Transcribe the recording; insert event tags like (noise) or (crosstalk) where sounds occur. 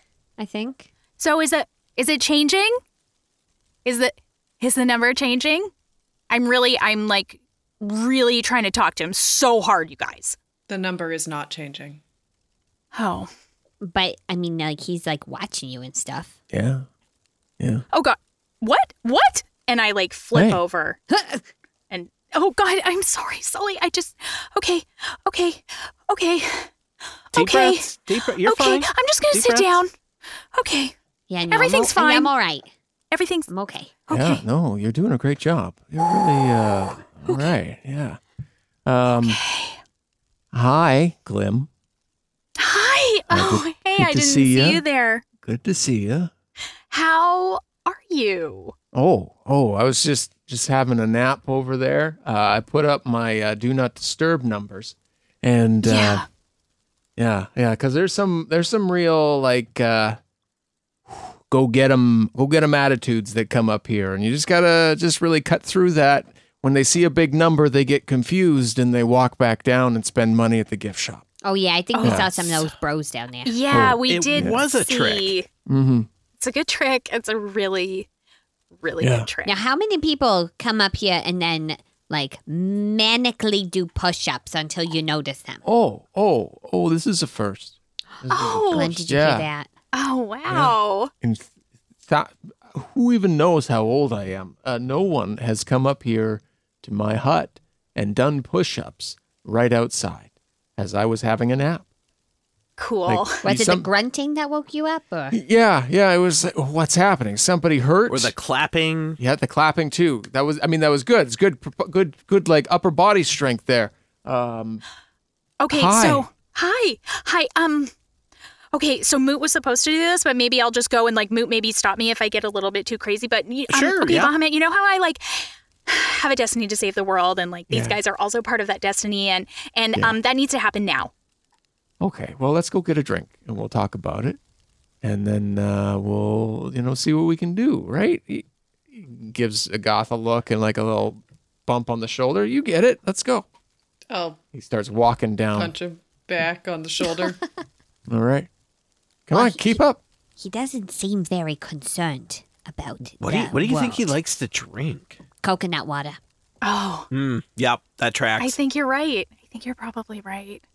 I think. So is it is it changing? Is the is the number changing? I'm really I'm like really trying to talk to him so hard, you guys. The number is not changing. Oh. But I mean, like he's like watching you and stuff. Yeah. Yeah. Oh god. What? What? And I like flip Hey. over. and oh god, I'm sorry, Sully. I just Okay. Okay. Okay. Deep okay. breaths. Deep breath. You're okay. fine. I'm just going to Deep sit breaths. down. Okay. Yeah, no, I'm Everything's o- yeah, fine. I'm all right. Everything's I'm okay. okay. Yeah. No, you're doing a great job. You're really uh, all right. Yeah. Um, Hi, Glim. Hi. Uh, Oh, good- hey, good I to didn't see see ya. you there. Good to see you. How are you? Oh, oh, I was just just having a nap over there. Uh, I put up my uh, do not disturb numbers, and Yeah. uh, yeah, yeah, because there's some there's some real like uh, go get 'em go get 'em attitudes that come up here, and you just gotta just really cut through that. When they see a big number, they get confused and they walk back down and spend money at the gift shop. Oh yeah, I think we Oh. saw some of those bros down there. Yeah, Oh, we it did. was a see. trick. Mm-hmm. It's a good trick. It's a really, really Yeah. good trick. Now, how many people come up here and then like manically do push-ups until you notice them? Oh, oh, oh! This is a first. This is a Oh. Glenn, did you yeah. hear that? Oh wow! and th- th- who even knows how old I am? Uh, no one has come up here to my hut and done push-ups right outside as I was having a nap. Cool. Like, Was it some- the grunting that woke you up? Or? yeah, yeah. It was. Like, what's happening? Somebody hurt. Or the clapping. yeah, the clapping too. That was. I mean, that was good. It's good. prop- Good. Good. Like upper body strength there. Um. okay, hi. so hi, hi. Um, okay, so Moot was supposed to do this, but maybe I'll just go and like Moot. Maybe stop me if I get a little bit too crazy. But y- um, Sure, okay, yeah. Bahamut, you know how I like have a destiny to save the world, and like these guys are also part of that destiny, and and um that needs to happen now. Okay. Well, let's go get a drink and we'll talk about it, and then uh, we'll you know see what we can do. Right? He he gives a goth a look and like a little bump on the shoulder. You get it. Let's go. I'll He starts walking down. punch him back on the shoulder. (laughs) All right. Come on, keep up. He doesn't seem very concerned about What do you, the what do you think he world. likes to drink? Coconut water. Oh, Mm, yep, that tracks. I think you're right. I think you're probably right.